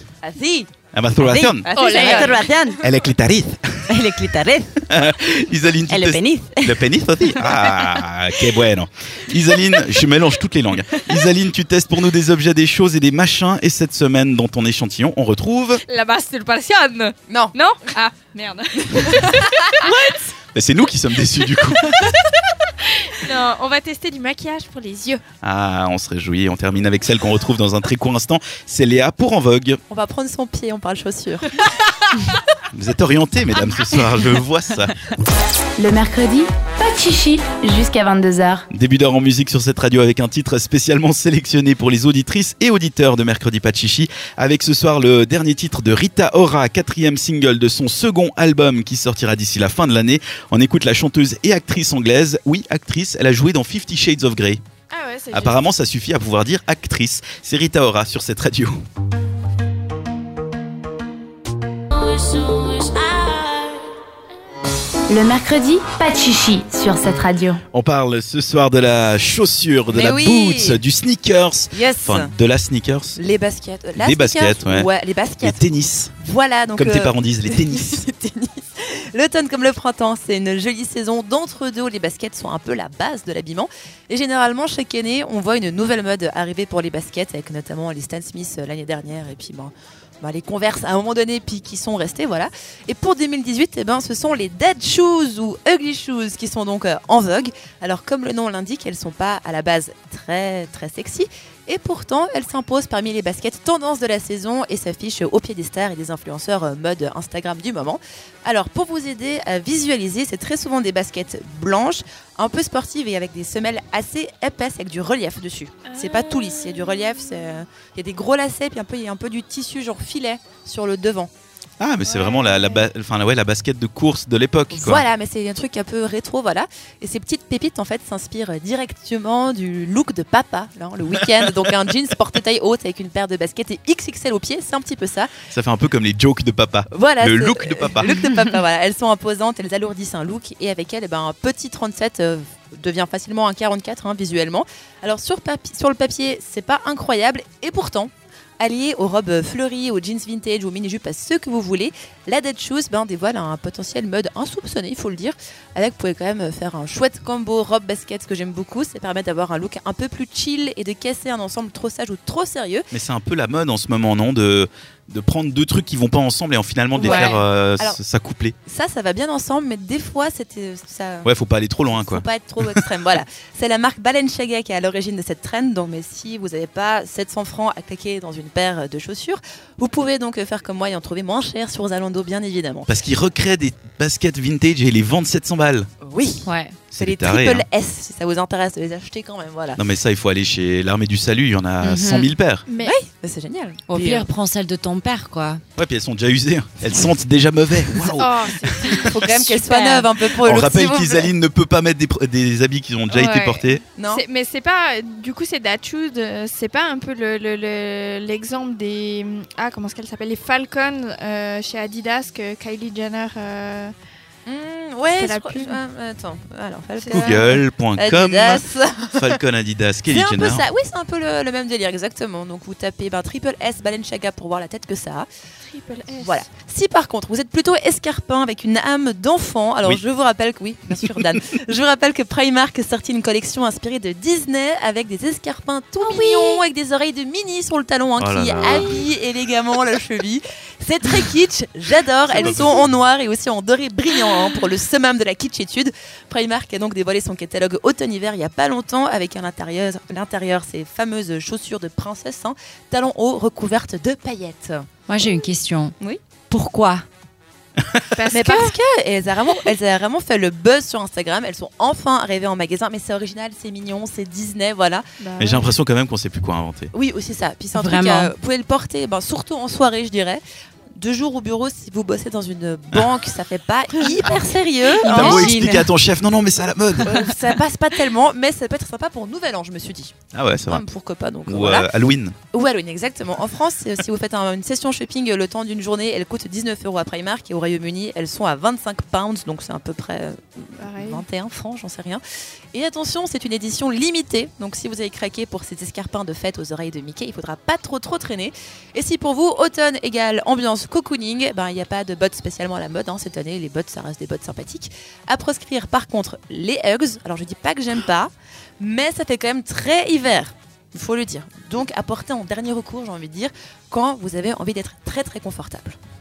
Ah si. La masturbation. Ah, Oh si, là la là. masturbation. Elle est clitoris. Elle est clitoris. Isaline, tu Elle est testes- pénis. Le pénis aussi. Ah, que bueno. Isaline, je mélange toutes les langues. Isaline, tu testes pour nous des objets, des choses et des machins. Et cette semaine, dans ton échantillon, on retrouve. La masturbation. Non. Non Ah merde. Mais c'est nous qui sommes déçus du coup. non, on va tester du maquillage pour les yeux. Ah, on se réjouit. On termine avec celle qu'on retrouve dans un très court instant. C'est Léa pour En Vogue. On va prendre son pied, on parle chaussures. Vous êtes orientées, mesdames, ce soir. Je vois ça. Le mercredi, pas de chichi jusqu'à 22h. Début d'heure en musique sur cette radio avec un titre spécialement sélectionné pour les auditrices et auditeurs de Mercredi Pachichi. Avec ce soir le dernier titre de Rita Ora, quatrième single de son second album qui sortira d'ici la fin de l'année. On écoute la chanteuse et actrice anglaise. Oui, actrice, elle a joué dans Fifty Shades of Grey. Ah ouais, c'est Apparemment, ça suffit à pouvoir dire actrice. C'est Rita Ora sur cette radio. Le mercredi, pas de chichi sur cette radio. On parle ce soir de la chaussure, de Mais la oui. boots, du sneakers. Yes. Enfin, de la sneakers. les baskets. euh, la Les sneakers baskets, ouais. les Les baskets. tennis, Voilà donc. comme tes euh, parents disent, les tennis. Le tennis. L'automne comme le printemps, c'est une jolie saison d'entre-deux. Les baskets sont un peu la base de l'habillement. Et généralement, chaque année, on voit une nouvelle mode arriver pour les baskets, avec notamment les Stan Smith euh, l'année dernière et puis ben, ben, les Converse à un moment donné, puis qui sont restés. Voilà. Et pour 2018, eh ben, ce sont les dead shoes ou ugly shoes qui sont donc euh, en vogue. Alors, comme le nom l'indique, elles sont pas à la base très très sexy. Et pourtant, elles s'imposent parmi les baskets tendances de la saison et s'affichent au pied des stars et des influenceurs euh, mode Instagram du moment. Alors, pour vous aider à visualiser, c'est très souvent des baskets blanches, un peu sportives et avec des semelles assez épaisses avec du relief dessus. C'est pas tout lisse, il y a du relief, c'est- il y a des gros lacets, puis un peu, il y a un peu du tissu genre filet sur le devant. Ah, mais c'est vraiment la, la, ba- enfin, ouais, la basket de course de l'époque. quoi. Voilà, mais c'est un truc un peu rétro, voilà. Et ces petites pépites, en fait, s'inspirent directement du look de papa, là, hein, le week-end. Donc un jeans porte-taille haute avec une paire de baskets et XXL aux pieds, c'est un petit peu ça. Ça fait un peu comme les jokes de papa. Voilà, Le c'est- look de papa. Le look de papa, voilà. Elles sont imposantes, elles alourdissent un look et avec elles, eh ben, un petit 37 euh, devient facilement un 44 hein, visuellement. Alors sur, papi- sur le papier, c'est pas incroyable et pourtant, allié aux robes fleuries, aux jeans vintage, aux mini-jupes, à ce que vous voulez, la Dead Shoes ben, dévoile un potentiel mode insoupçonné, il faut le dire. Avec, vous pouvez quand même faire un chouette combo robe-basket, ce que j'aime beaucoup. Ça permet d'avoir un look un peu plus chill et de casser un ensemble trop sage ou trop sérieux. Mais c'est un peu la mode en ce moment, non de, de prendre deux trucs qui vont pas ensemble et en finalement de les Ouais. faire euh, s- Alors- s'accoupler. Ça, ça va bien ensemble, mais des fois, c'était ça. Ouais, faut pas aller trop loin, quoi. Faut pas être trop extrême. voilà. C'est la marque Balenciaga qui est à l'origine de cette trend. Donc, mais si vous n'avez pas 700 francs à claquer dans une paire de chaussures, vous pouvez donc faire comme moi et en trouver moins cher sur Zalando, bien évidemment. Parce qu'ils recréent des baskets vintage et les vendent 700 balles. Oui. Ouais. C'est des les tarés, triple hein. S, si ça vous intéresse de les acheter quand même. Voilà. Non, mais ça, il faut aller chez l'armée du salut, il y en a Mhm. 100 000 paires. Mais Mais C'est génial. Au Puis, pire, prends celle de ton père, quoi. Ouais, puis elles sont déjà usées. hein. Elles sentent déjà mauvais. Waouh. Oh, c'est- euh, faut quand même qu'elle Super. soit neuve un peu pour Oh, le On look, rappelle s'il vous plaît. qu'Isaline ne peut pas mettre des, pr- des habits qui ont déjà été Ouais. portés. Non. c'est- mais c'est pas. Du coup, c'est Dachud. euh, C'est pas un peu le- le- le- l'exemple des. Ah, comment est-ce qu'elle s'appelle Les Falcons euh, chez Adidas que Kylie Jenner. euh, Hmm, ouais. C'est je la crois- pub. ah, attends. Alors, Falcon, Google.com, Adidas. Falcon Adidas, Kelly C'est un peu Jenner. ça. Oui, c'est un peu le, le même délire, exactement. Donc vous tapez ben, triple S Balenciaga pour voir la tête que ça a. Triple S. Voilà. Si par contre vous êtes plutôt escarpin avec une âme d'enfant, alors Oui. je vous rappelle que oui, bien sûr Dan. je vous rappelle que Primark a sorti une collection inspirée de Disney avec des escarpins tout mignons, avec des oreilles de mini sur le talon hein, Oh là qui là. habillent élégamment la cheville. C'est très kitsch, j'adore. Elles pas sont en noir et aussi en doré brillant hein, pour le summum de la kitschitude. Primark a donc dévoilé son catalogue automne-hiver il y a pas longtemps avec à l'intérieur, l'intérieur ces fameuses chaussures de princesse, hein, talons hauts recouvertes de paillettes. Moi, j'ai une question. Oui. Pourquoi Parce Mais que. parce que elles ont, vraiment, elles ont vraiment fait le buzz sur Instagram. Elles sont enfin arrivées en magasin. Mais c'est original, c'est mignon, c'est Disney, voilà. Bah Mais ouais. j'ai l'impression quand même qu'on sait plus quoi inventer. Oui, aussi ça. Puis c'est un truc, Vraiment. euh, vous pouvez le porter, ben, surtout en soirée, je dirais. Deux jours au bureau, si vous bossez dans une banque, ça fait pas hyper sérieux. hein. T'as beau Imagine. expliquer à ton chef, non, non, mais c'est à la mode. Euh, ça passe pas tellement, mais ça peut être sympa pour Nouvel An, je me suis dit. Ah ouais, c'est vrai. Hein, pourquoi pas donc Ou voilà. euh, Halloween. Ou Halloween, exactement. En France, euh, si vous faites un- une session shopping euh, le temps d'une journée, elle coûte 19 euros à Primark et au Royaume-Uni, elles sont à 25 pounds, donc c'est à peu près euh, Pareil. 21 francs, j'en sais rien. Et attention, c'est une édition limitée. Donc si vous avez craqué pour ces escarpins de fête aux oreilles de Mickey, il faudra pas trop trop traîner. Et si pour vous, automne égale ambiance cocooning, ben il n'y a pas de bottes spécialement à la mode hein. cette année. Les bottes, ça reste des bottes sympathiques. À proscrire par contre les hugs. Alors je dis pas que j'aime pas, mais ça fait quand même très hiver. Il faut le dire. Donc à porter en dernier recours, j'ai envie de dire, quand vous avez envie d'être très très confortable.